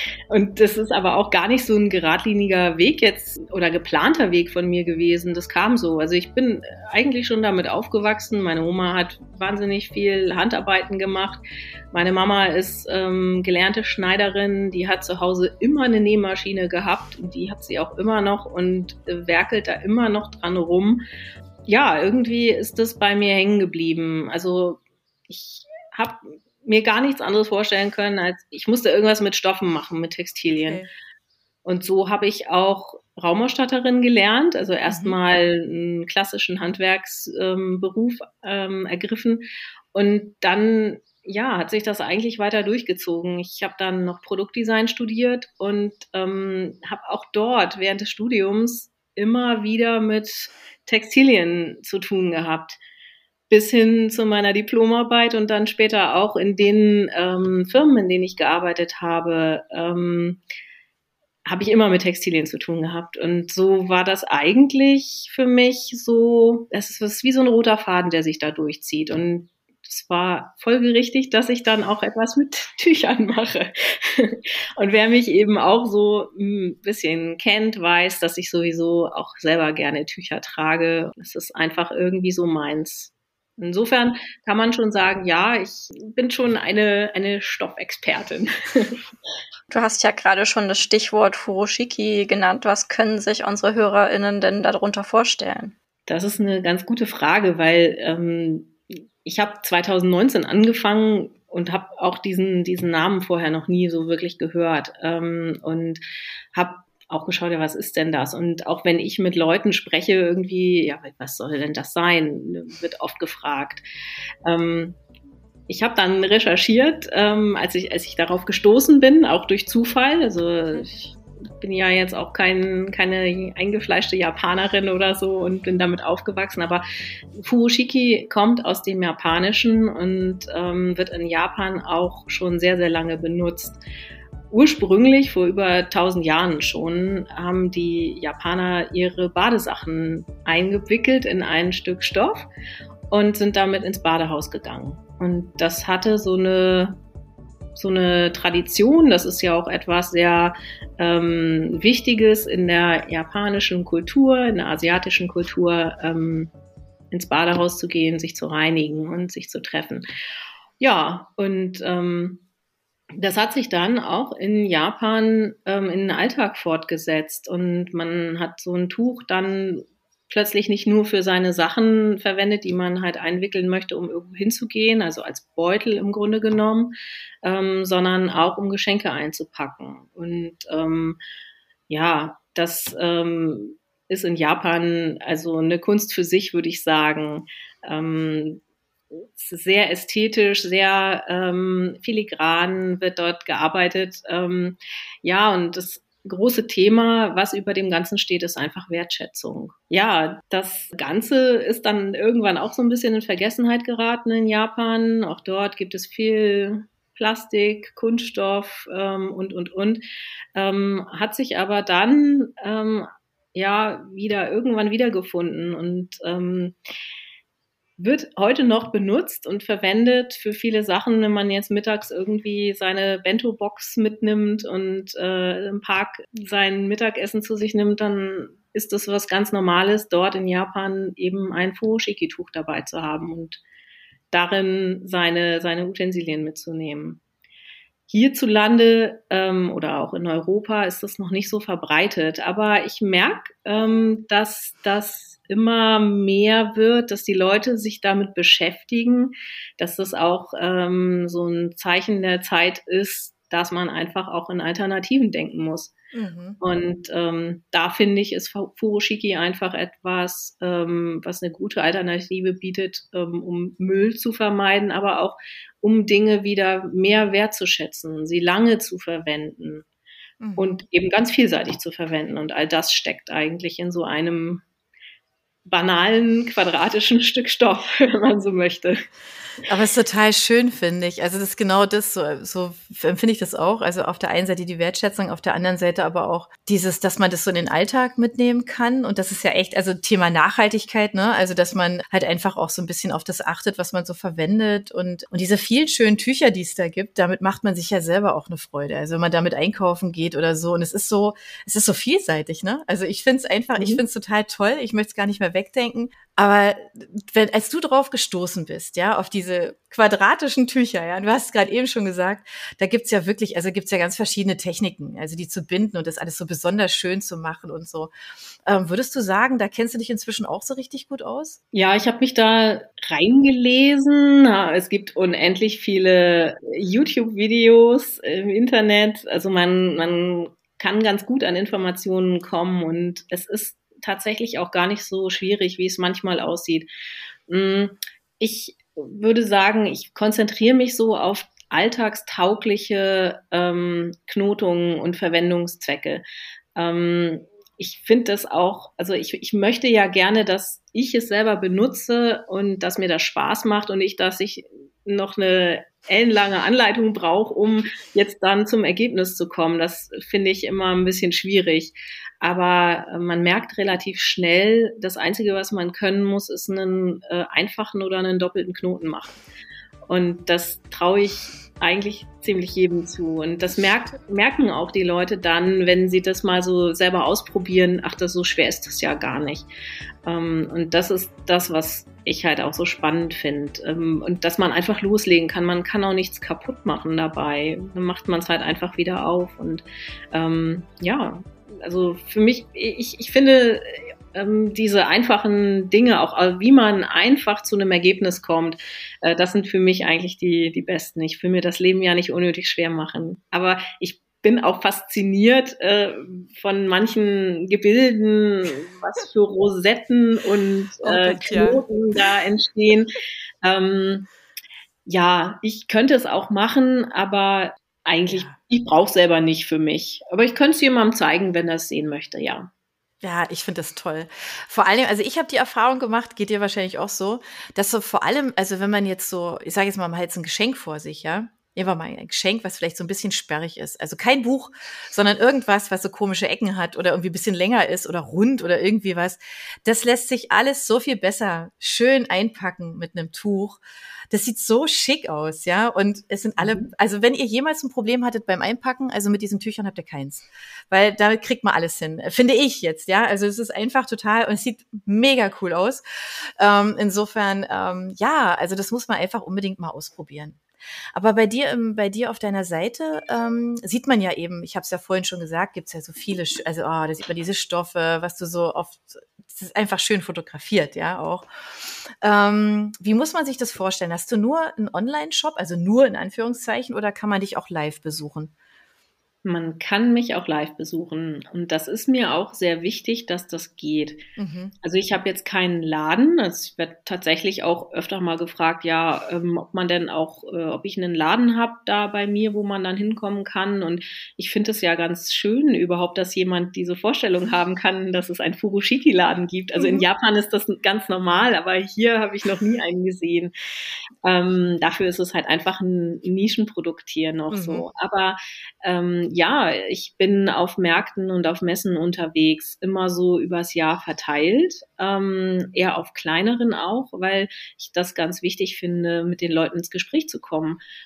Und das ist aber auch gar nicht so ein geradliniger Weg jetzt oder geplanter Weg von mir gewesen. Das kam so. Also ich bin eigentlich schon damit aufgewachsen. Meine Oma hat wahnsinnig viel Handarbeiten gemacht. Meine Mama ist ähm, gelernte Schneiderin. Die hat zu Hause immer eine Nähmaschine gehabt und die hat sie auch immer noch und werkelt da immer noch dran rum. Ja, irgendwie ist das bei mir hängen geblieben. Also ich habe mir gar nichts anderes vorstellen können, als ich musste irgendwas mit Stoffen machen, mit Textilien. Okay. Und so habe ich auch Raumausstatterin gelernt, also erstmal mhm. einen klassischen Handwerksberuf ähm, ähm, ergriffen und dann ja, hat sich das eigentlich weiter durchgezogen. Ich habe dann noch Produktdesign studiert und ähm, habe auch dort während des Studiums immer wieder mit Textilien zu tun gehabt bis hin zu meiner Diplomarbeit und dann später auch in den ähm, Firmen, in denen ich gearbeitet habe, ähm, habe ich immer mit Textilien zu tun gehabt. Und so war das eigentlich für mich so, es ist wie so ein roter Faden, der sich da durchzieht. Und es war folgerichtig, dass ich dann auch etwas mit Tüchern mache. Und wer mich eben auch so ein bisschen kennt, weiß, dass ich sowieso auch selber gerne Tücher trage. Es ist einfach irgendwie so meins. Insofern kann man schon sagen, ja, ich bin schon eine, eine Stoffexpertin. Du hast ja gerade schon das Stichwort Furoshiki genannt. Was können sich unsere HörerInnen denn darunter vorstellen? Das ist eine ganz gute Frage, weil ähm, ich habe 2019 angefangen und habe auch diesen, diesen Namen vorher noch nie so wirklich gehört ähm, und habe auch geschaut, ja, was ist denn das? Und auch wenn ich mit Leuten spreche, irgendwie, ja, was soll denn das sein? Wird oft gefragt. Ähm, ich habe dann recherchiert, ähm, als ich als ich darauf gestoßen bin, auch durch Zufall. Also ich bin ja jetzt auch kein, keine eingefleischte Japanerin oder so und bin damit aufgewachsen. Aber Furoshiki kommt aus dem Japanischen und ähm, wird in Japan auch schon sehr sehr lange benutzt. Ursprünglich, vor über 1000 Jahren schon, haben die Japaner ihre Badesachen eingewickelt in ein Stück Stoff und sind damit ins Badehaus gegangen. Und das hatte so eine so eine Tradition. Das ist ja auch etwas sehr ähm, Wichtiges in der japanischen Kultur, in der asiatischen Kultur, ähm, ins Badehaus zu gehen, sich zu reinigen und sich zu treffen. Ja, und ähm, das hat sich dann auch in Japan ähm, in den Alltag fortgesetzt und man hat so ein Tuch dann plötzlich nicht nur für seine Sachen verwendet, die man halt einwickeln möchte, um irgendwo hinzugehen, also als Beutel im Grunde genommen, ähm, sondern auch um Geschenke einzupacken. Und ähm, ja, das ähm, ist in Japan also eine Kunst für sich, würde ich sagen. Ähm, sehr ästhetisch, sehr ähm, filigran wird dort gearbeitet. Ähm, ja, und das große Thema, was über dem Ganzen steht, ist einfach Wertschätzung. Ja, das Ganze ist dann irgendwann auch so ein bisschen in Vergessenheit geraten in Japan. Auch dort gibt es viel Plastik, Kunststoff ähm, und, und, und. Ähm, hat sich aber dann ähm, ja wieder irgendwann wiedergefunden und ähm, wird heute noch benutzt und verwendet für viele Sachen, wenn man jetzt mittags irgendwie seine Bento-Box mitnimmt und äh, im Park sein Mittagessen zu sich nimmt, dann ist das was ganz Normales, dort in Japan eben ein Furoshiki-Tuch dabei zu haben und darin seine, seine Utensilien mitzunehmen. Hierzulande ähm, oder auch in Europa ist das noch nicht so verbreitet, aber ich merke, ähm, dass das immer mehr wird, dass die Leute sich damit beschäftigen, dass das auch ähm, so ein Zeichen der Zeit ist, dass man einfach auch in Alternativen denken muss. Mhm. Und ähm, da finde ich, ist Furoshiki einfach etwas, ähm, was eine gute Alternative bietet, ähm, um Müll zu vermeiden, aber auch um Dinge wieder mehr wertzuschätzen, sie lange zu verwenden mhm. und eben ganz vielseitig zu verwenden. Und all das steckt eigentlich in so einem banalen quadratischen Stück Stoff, wenn man so möchte. Aber es ist total schön, finde ich. Also das ist genau das, so, so empfinde ich das auch. Also auf der einen Seite die Wertschätzung, auf der anderen Seite aber auch dieses, dass man das so in den Alltag mitnehmen kann. Und das ist ja echt, also Thema Nachhaltigkeit, ne? Also dass man halt einfach auch so ein bisschen auf das achtet, was man so verwendet. Und, und diese vielen schönen Tücher, die es da gibt, damit macht man sich ja selber auch eine Freude. Also wenn man damit einkaufen geht oder so. Und es ist so, es ist so vielseitig, ne? Also ich finde es einfach, mhm. ich finde es total toll. Ich möchte es gar nicht mehr wegdenken. Aber wenn, als du drauf gestoßen bist, ja, auf diese quadratischen Tücher, ja, du hast gerade eben schon gesagt, da gibt's ja wirklich, also gibt's ja ganz verschiedene Techniken, also die zu binden und das alles so besonders schön zu machen und so. Ähm, würdest du sagen, da kennst du dich inzwischen auch so richtig gut aus? Ja, ich habe mich da reingelesen. Es gibt unendlich viele YouTube-Videos im Internet. Also man, man kann ganz gut an Informationen kommen und es ist tatsächlich auch gar nicht so schwierig, wie es manchmal aussieht. Mm, ich würde sagen, ich konzentriere mich so auf alltagstaugliche ähm, Knotungen und Verwendungszwecke. Ähm, ich finde das auch, also ich, ich möchte ja gerne, dass ich es selber benutze und dass mir das Spaß macht und nicht, dass ich noch eine ellenlange Anleitung brauche, um jetzt dann zum Ergebnis zu kommen. Das finde ich immer ein bisschen schwierig. Aber äh, man merkt relativ schnell, das Einzige, was man können muss, ist einen äh, einfachen oder einen doppelten Knoten machen. Und das traue ich eigentlich ziemlich jedem zu. Und das merkt, merken auch die Leute dann, wenn sie das mal so selber ausprobieren. Ach, das so schwer ist das ja gar nicht. Ähm, und das ist das, was ich halt auch so spannend finde. Ähm, und dass man einfach loslegen kann. Man kann auch nichts kaputt machen dabei. Dann macht man es halt einfach wieder auf. Und ähm, ja, also für mich, ich, ich finde, diese einfachen Dinge, auch äh, wie man einfach zu einem Ergebnis kommt, äh, das sind für mich eigentlich die, die besten. Ich will mir das Leben ja nicht unnötig schwer machen. Aber ich bin auch fasziniert äh, von manchen Gebilden, was für Rosetten und oh äh, Knoten da entstehen. Ähm, ja, ich könnte es auch machen, aber eigentlich, ich brauche selber nicht für mich. Aber ich könnte es jemandem zeigen, wenn er es sehen möchte, ja. Ja, ich finde das toll. Vor allem, also ich habe die Erfahrung gemacht, geht dir wahrscheinlich auch so, dass so vor allem, also wenn man jetzt so, ich sage jetzt mal, man hat jetzt ein Geschenk vor sich, ja, Nehmen mal ein Geschenk, was vielleicht so ein bisschen sperrig ist. Also kein Buch, sondern irgendwas, was so komische Ecken hat oder irgendwie ein bisschen länger ist oder rund oder irgendwie was. Das lässt sich alles so viel besser schön einpacken mit einem Tuch. Das sieht so schick aus, ja. Und es sind alle, mhm. also wenn ihr jemals ein Problem hattet beim Einpacken, also mit diesen Tüchern habt ihr keins. Weil damit kriegt man alles hin. Finde ich jetzt, ja. Also es ist einfach total und es sieht mega cool aus. Ähm, insofern, ähm, ja, also das muss man einfach unbedingt mal ausprobieren. Aber bei dir, im, bei dir auf deiner Seite ähm, sieht man ja eben, ich habe es ja vorhin schon gesagt, gibt es ja so viele, also oh, da sieht man diese Stoffe, was du so oft, das ist einfach schön fotografiert, ja auch. Ähm, wie muss man sich das vorstellen? Hast du nur einen Online-Shop, also nur in Anführungszeichen, oder kann man dich auch live besuchen? Man kann mich auch live besuchen und das ist mir auch sehr wichtig, dass das geht. Mhm. Also ich habe jetzt keinen Laden. Ich werde tatsächlich auch öfter mal gefragt, ja, ähm, ob man denn auch, äh, ob ich einen Laden habe da bei mir, wo man dann hinkommen kann. Und ich finde es ja ganz schön überhaupt, dass jemand diese Vorstellung haben kann, dass es einen Furushiki-Laden gibt. Also mhm. in Japan ist das ganz normal, aber hier habe ich noch nie einen gesehen. Ähm, dafür ist es halt einfach ein Nischenprodukt hier noch mhm. so. Aber ähm, ja, ich bin auf Märkten und auf Messen unterwegs, immer so übers Jahr verteilt, ähm, eher auf kleineren auch, weil ich das ganz wichtig finde, mit den Leuten ins Gespräch zu kommen.